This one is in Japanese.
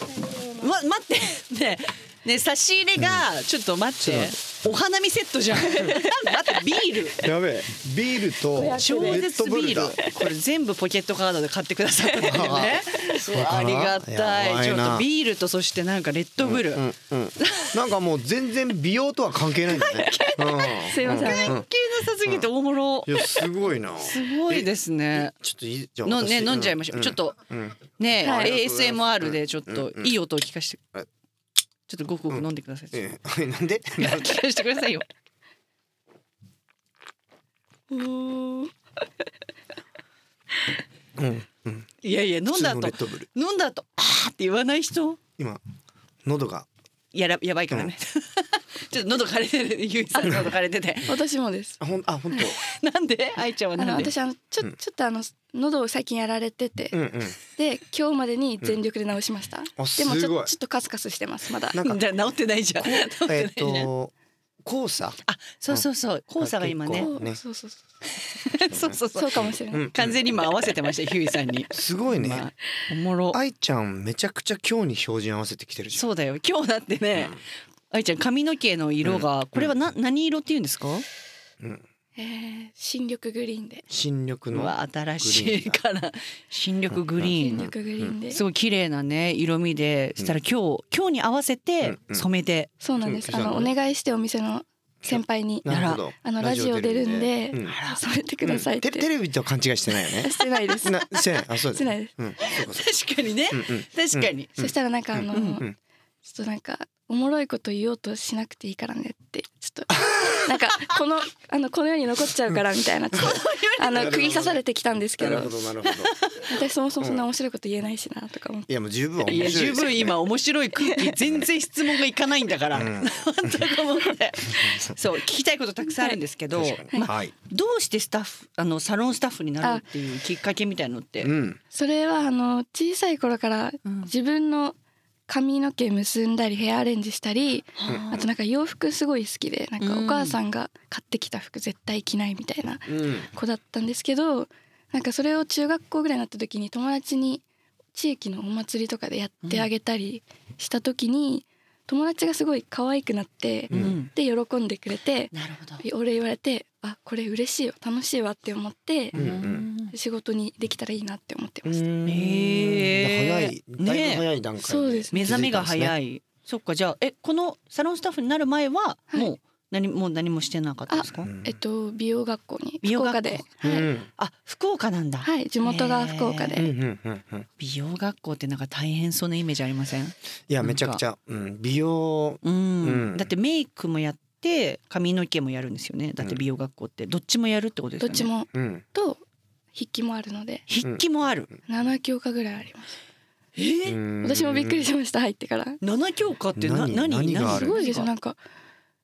待ってねね差し入れがちょっと待って、お花見セットじゃん 待ってビールやべえビールとレ超ッ絶ドブビルーだルこれ全部ポケットカードで買ってくださったんだ よねうかなありがやたばいいちょなっとビールとそしてなんかレッドブル、うんうん、なんかもう全然美容とは関係ないんだね、うん、すいませんう関係なさすぎて大物、いやすごいなちすごいですねょっといいじゃあの私ね飲んじゃいましょう、ちょっ、とうんうんね、はい ASMR でちょっとうんうんいい音を聞かして、はいちょっとごくごく飲んでください、ええなんでなんで聞かしてくださいよ。うんうんいやいや飲んだ普通のレ後ッドブル飲んだ後あーって言わない人。今喉がやらやばいからね、 ちょっと喉枯れてるゆいさん喉枯れてて私もです。あほんあ本なんで愛ちゃんはあのなんで私あのちょうんちょっとあの喉を最近やられてて、当。うんうん。で今日までに全力で治しました。あでもちすごょいちょ。っとカスカスしてますまだ。なんかじゃあ治ってないじゃん治ってないえっじゃん、と黄砂。あそうそうそう黄砂が今ね結構おねそうそうそそうそううそそううかもしれない。うん完全に今合わせて ましたゆいさんにすごいまねあ。おもろ愛ちゃんめちゃくちゃ今日に標準合わせてきてるじゃん。そうだよ今日だってね、愛ちゃん髪の毛の色が、これはな何色っていうんですか、えー新緑グリーンで新緑うの。わ新しいから新緑グリー新ン、緑グリーンで、すごい綺麗なね色味でしたら今日今日に合わせてうん染めて、そうなんです。そうあのおそう願いしてお店の先輩になるほど。あのラジオ出るんでうん染めてくださいっテて。テレビと勘違いしてないよ ね。してないです。なしてない。 あそうだしてないです。うん。そうか そうか確かにね、うんうん。確かに、そしたらなんかあの、うんうんちょっとなんかおもろいこと言おうとしなくていいからねってちょっとなんか このあのこの世に残っちゃうからみたいなちょっとあの釘刺されてきたんですけなるほどどなるほど。私そもそもそんな面白いこと言えないしなとか思って いやもう十分面白いいやですよ十ね。分今面白い空気全然質問がいかないんだから、う ん なんとか思ってそう聞きたいことたくさんあるんですけど、確かに。まあはい。どうしてスタッフあのサロンスタッフになるっていうきっかけみたいのって、うん。それはあの小さい頃からうん自分の髪の毛結んだりヘアアレンジしたりあとなんか洋服すごい好きでなんかお母さんが買ってきた服絶対着ないみたいなうん。子だったんですけどなんかそれを中学校ぐらいになった時に友達に地域のお祭りとかでやってあげたりした時に、友達がすごい可愛くなって、うんで喜んでくれてなるほど、俺言われてあこれ嬉しいよ楽しいわって思ってう、んうん。仕事にできたらいいなって思ってました。へー早い。だいぶ早い段階で。そうです目覚めが気づいたん早でい、そっかじゃあえこのサロンスタッフになる前ははいもう何、もう何もしてなかったですかすね。うんえっと美容学校に美容福学校岡で、うはいんあ福岡なんだ、はい地元が福岡うんで、うんうんうん。美容学校ってなんか大変そうなイメージありませんいやめちゃくちゃ、うん、美容うん、うんだってメイクもやって髪の毛もやるんですよねだって美容学校ってどっちもやるってことですどよっねちもうんと筆記もあるので筆記もある、 7教科ぐらいあります。えうー、ん私もびっくりしました入ってから。 7教科ってな何何何があするごいですよなんか